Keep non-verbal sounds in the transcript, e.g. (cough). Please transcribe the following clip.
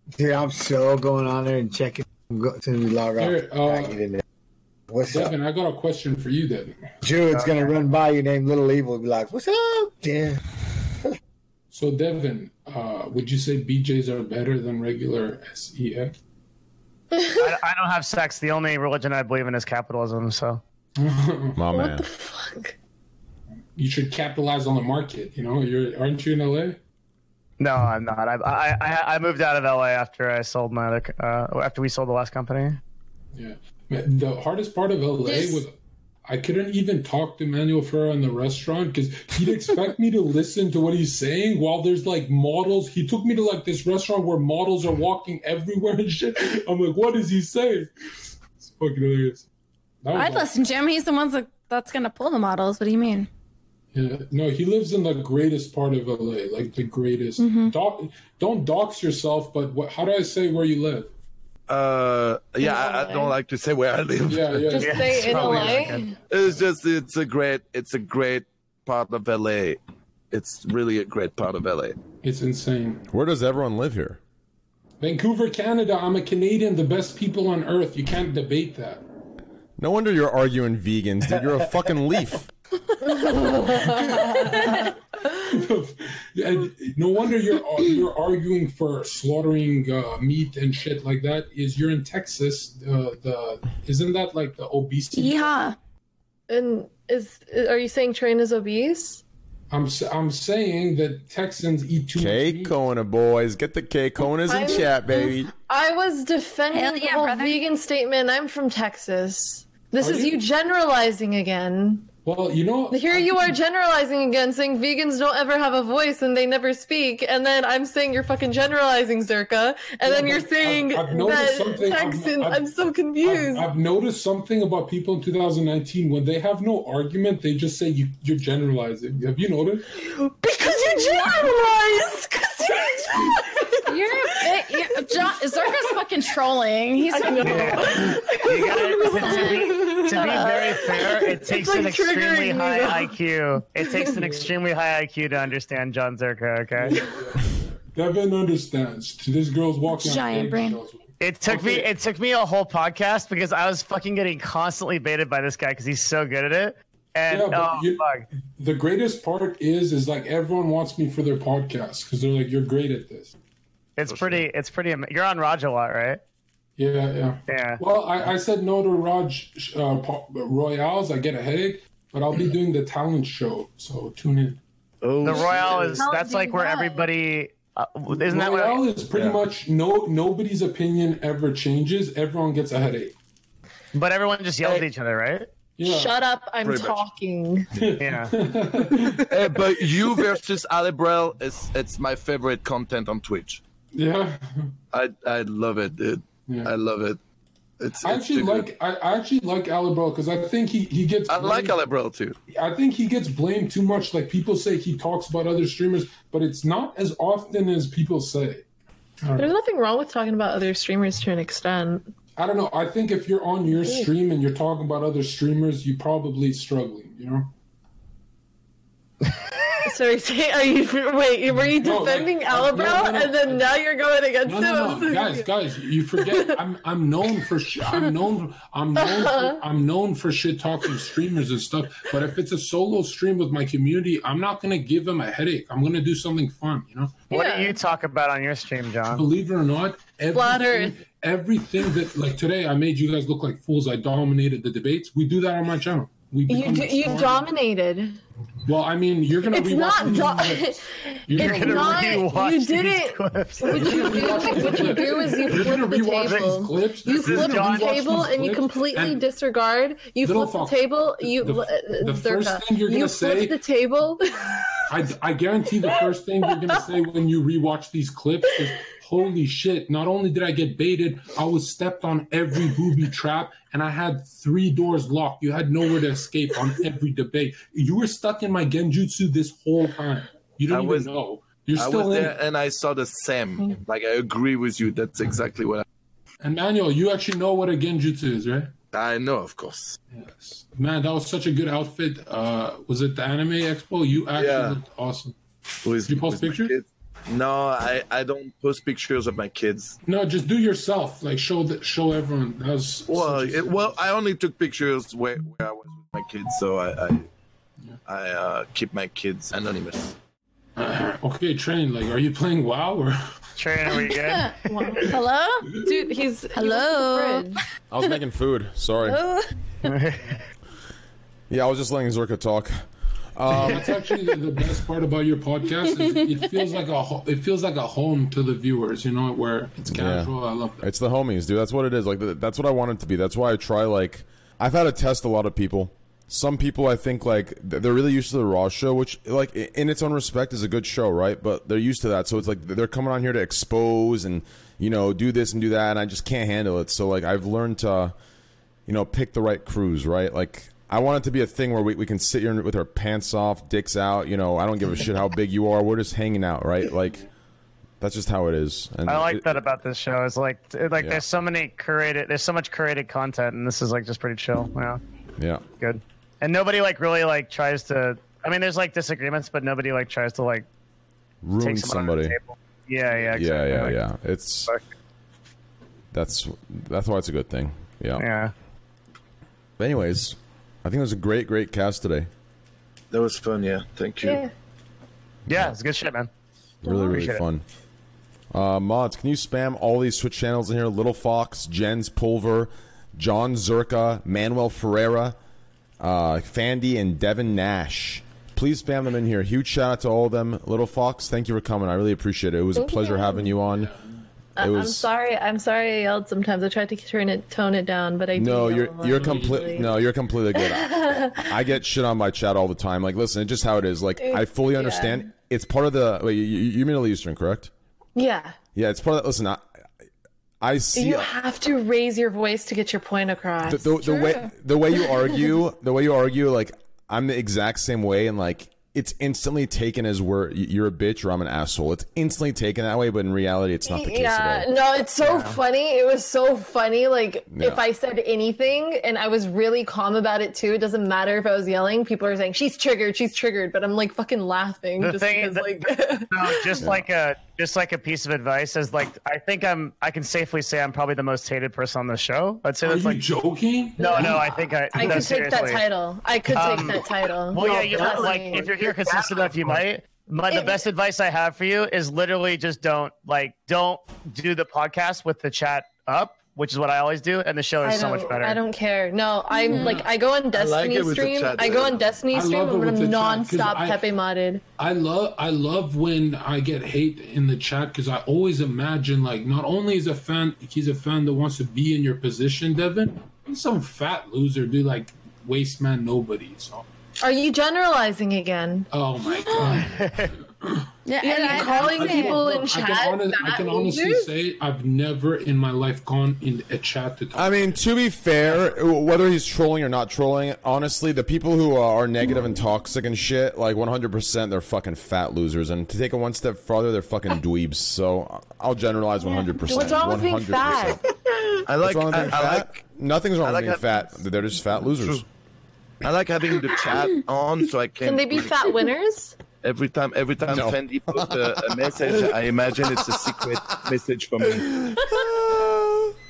Dude, I'm so going on there and checking. I'm going to log off. Here, uh, Back it in there. What's up? Devin, I got a question for you, Devin. Druid's gonna run by you named Little Evil and be like, What's up? Yeah. So, Devin, uh, would you say BJs are better than regular E SEF? I, I don't have sex. The only religion I believe in is capitalism. So (laughs) My man. you should capitalize on the market. You know, you're aren't you in LA? no, I'm not. I I, I, I moved out of LA after I sold my other, (laughs) co- uh, after we sold the last company. Yeah, Man, the hardest part of LA Yes. was I couldn't even talk to Manuel Ferrer in the restaurant because he'd expect me to listen to what he's saying while there's like models. He took me to like this restaurant where models are walking everywhere and shit. I'm like, what is he saying? It's fucking hilarious. That was I'd like- listen to him. He's the ones that, that's gonna pull the models. What do you mean? Yeah, no, he lives in the greatest part of LA, like the greatest. Do- don't dox yourself, but what, how do I say where you live? Uh, yeah, I, I don't like to say where I live. Yeah, (laughs) yeah. Just yeah. say in probably LA. It's just it's a great it's a great part of LA. It's really a great part of LA. It's insane. Where does everyone live here? Vancouver, Canada. I'm a Canadian, the best people on earth. You can't debate that. No wonder you're arguing vegans, dude. You're a fucking leaf. (laughs) (laughs) And no wonder you're uh, you're arguing for slaughtering uh, meat and shit like that. Is you're in Texas? Uh, the isn't that like the obesity? Yeehaw! And is are you saying Train is obese? I'm s- I'm saying that Texans eat too K much meat. Kona boys, get the K Konas in I'm- chat, baby. I was defending Hell the yeah, whole brother. vegan statement. I'm from Texas. This Are is you? you? generalizing again. Well, you know, Here you are generalizing again, saying vegans don't ever have a voice and they never speak. And then I'm saying you're fucking generalizing, Zerka. And then but you're I've- saying I've that noticed something. I've- Texans. I've- I'm so I've, confused. I've noticed something about people in 2019 when they have no argument, they just say you, you're generalizing. Have you noticed? Because you (laughs) generalized. Because you (laughs) You're a bit. You're, uh, John, Zerka's fucking trolling. He's You gotta- to, be, to be very fair, it takes like an triggering extremely me high now. IQ. It takes an extremely high IQ to understand John Zerka. Okay, Devin understands. This girl's walking. on Giant eggshells. brain. it took me Okay. it took me a whole podcast because I was fucking getting constantly baited by this guy because he's so good at it. And Yeah, but oh, you- fuck. The greatest part is, is like everyone wants me for their podcast because they're like, you're great at this. it's pretty it's pretty. Am- You're on Raj a lot, right? Yeah, yeah. Yeah. Well, I, I said no to Raj uh, Po- Royales. I get a headache, but I'll be doing the talent show. So tune in. Oh, The Royale is How that's do like you where know? everybody uh, isn't that Royale what? is pretty much no nobody's opinion ever changes. Everyone gets a headache. But everyone just yells at each other, right? Yeah. Shut up! I'm Pretty much. talking. (laughs) Yeah. Eh, but you versus Alibrel is it's my favorite content on Twitch. yeah. I I love it, dude. Yeah. I love it. It's, I it's actually too good. like I, I actually like Alibro because I think he, he gets I like Alibrel too. I think he gets blamed too much. Like people say he talks about other streamers, but it's not as often as people say. There's nothing wrong with talking about other streamers to an extent. I don't know. I think if you're on your stream and you're talking about other streamers, you probably struggling. You (laughs) know? Sorry, say- are you wait? Were you No, like- defending no, Alabro, no, no. and then now you're going against No, him? no, no, I'm so guys, guys, (laughs) you forget. I'm I'm known for sh- I'm known I'm known Uh-huh. for, I'm known for shit talking streamers and stuff. But if it's a solo stream with my community, I'm not gonna give them a headache. I'm gonna do something fun. You know? What Yeah. do you talk about on your stream, John? believe it or not, Flat everything, Earth. everything that like today, I made you guys look like fools. I dominated the debates. We do that on my channel. We You become d- you smarter. dominated. Well, I mean, you're gonna It's be not. watching these (laughs) Do- clips. You're it's gonna not. rewatch You these did it. clips. What you do? What you do is you You're flip gonna the rewatch these table. clips. You flip the John- table and you completely and disregard. You Little flip the Fox, table. You uh, the- the first Zerka, thing you're you gonna flip say- the (laughs) table. I, I guarantee the first thing you're gonna say when you rewatch these clips is, "Holy shit! Not only did I get baited, I was stepped on every booby trap, and I had three doors locked. You had nowhere to escape on every debate. You were stuck in my genjutsu this whole time. You I didn't was- even know. You're I still was in. there and I saw the same. Like I agree with you. That's exactly what And Manuel, you actually know what a genjutsu is, right? I, I know, of course. Man, that was such a good outfit. Uh, was it the anime expo? You actually Yeah. looked awesome. With, You post with my pictures? kids. No, I, I don't post pictures of my kids. No, just do yourself. Like show the, show everyone. That was Well, such a- it, well, I only took pictures where, where I was with my kids, so I I, I uh, keep my kids anonymous. okay. Train. Like, are you playing WoW or? Train, are we good? (laughs) hello, dude. He's hello. (laughs) I was making food. Sorry. (laughs) Yeah, I was just letting Zerka talk. Um, That's actually the, the best part about your podcast. Is it feels like a ho- it feels like a home to the viewers. You know where it's casual. I love that. It's the homies, dude. That's what it is. Like th- that's what I want it to be. That's why I try. Like I've had to test a lot of people. some people I think like th- they're really used to the Raw show, which like i- in its own respect is a good show, right? But they're used to that, so it's like they're coming on here to expose and you know do this and do that, and I just can't handle it. So like I've learned to you know pick the right crews, right? Like I want it to be a thing where we, we can sit here with our pants off, dicks out. You know I don't give a shit how big you are. We're just hanging out, right? Like that's just how it is. And I like it- that about this show. It's like it- like Yeah. there's so many curated, there's so much curated content, and this is like just pretty chill. Yeah, Yeah. good. And nobody like really like tries to. I mean, there's like disagreements, but nobody like tries to like Ruin take someone somebody. Out of the table. Yeah, yeah, exactly. Yeah, Like, yeah, yeah. It's that's that's why it's a good thing. Yeah. Yeah. But anyways, I think it was a great, great cast today. That was fun. Yeah. Thank you. Yeah. Yeah, it's good shit, man. Really, really Appreciate it. fun. Uh, mods, can you spam all these Twitch channels in here? Little Fox, Jens Pulver, John Zerka, Manuel Ferreira, uh, Fandy, and Devin Nash. Please spam them in here. Huge shout out to all of them. Little Fox, thank you for coming. I really appreciate it. It was a Thank pleasure you. having you on. I- It I'm was sorry. I'm sorry. I yelled sometimes. I tried to turn it, tone it down, but I No, do you're yell a lot you're complete. usually. No, you're completely good. I, I get shit on my chat all the time. Like, listen, it's just how it is. Like, I fully yeah. understand. It's part of the. Wait, you, you- you're Middle Eastern, correct? (laughs) Yeah, Yeah, it's part of. The, listen, I, I see. you have to raise your voice to get your point across. the, the, the way the way you argue, the way you argue, like I'm the exact same way, and like it's instantly taken as we're you're a bitch or I'm an asshole. It's instantly taken that way, but in reality, it's not the case (laughs) yeah, at all. no, it's so funny. It was so funny. Like Yeah. if I said anything and I was really calm about it too, it doesn't matter if I was yelling. People are saying she's triggered, she's triggered, but I'm like fucking laughing The just thing- because the- (laughs) like No, Um, just like a just like a piece of advice is like I think I'm I can safely say I'm probably the most hated person on the show. I'd say Are that's you like joking? no, no. I think I I no, could seriously. take that title. I could take Um, that title. Well, yeah, you Trust might, like me. if you're here consistent enough, you might. My, the It- best advice I have for you is literally just don't like don't do the podcast with the chat up, which is what I always do, and the show is I so don't- much better. Hmm. I don't care. No, I'm like I go on Destiny it with the stream. chat I go though. on Destiny I stream love it and I'm with the chat, 'cause nonstop I- Pepe modded. I love I love when I get hate in the chat because I always imagine like not only is a fan he's a fan that wants to be in your position, Devin. He's some fat loser, dude, like waste man nobody. So Are you generalizing again? oh my god. Yeah, You're and I- calling I- people in I chat. can, honest, I fat can honestly losers? say I've never in my life gone in a chat to talk. I mean, to be fair, whether he's trolling or not trolling, honestly, the people who are negative and toxic and shit, like 100%, they're fucking fat losers. And to take it one step farther, they're fucking dweebs. So I'll generalize 100%. Uh, What's wrong with being 100%. fat? I like. What's wrong with I, being I fat? like. Nothing's wrong I with like being fat. that- They're just fat losers. True. I like having the chat on, so I can. Can they be (laughs) fat winners? Every time, every time No. Fendi posts a, a message, I imagine it's a secret message from (laughs) me.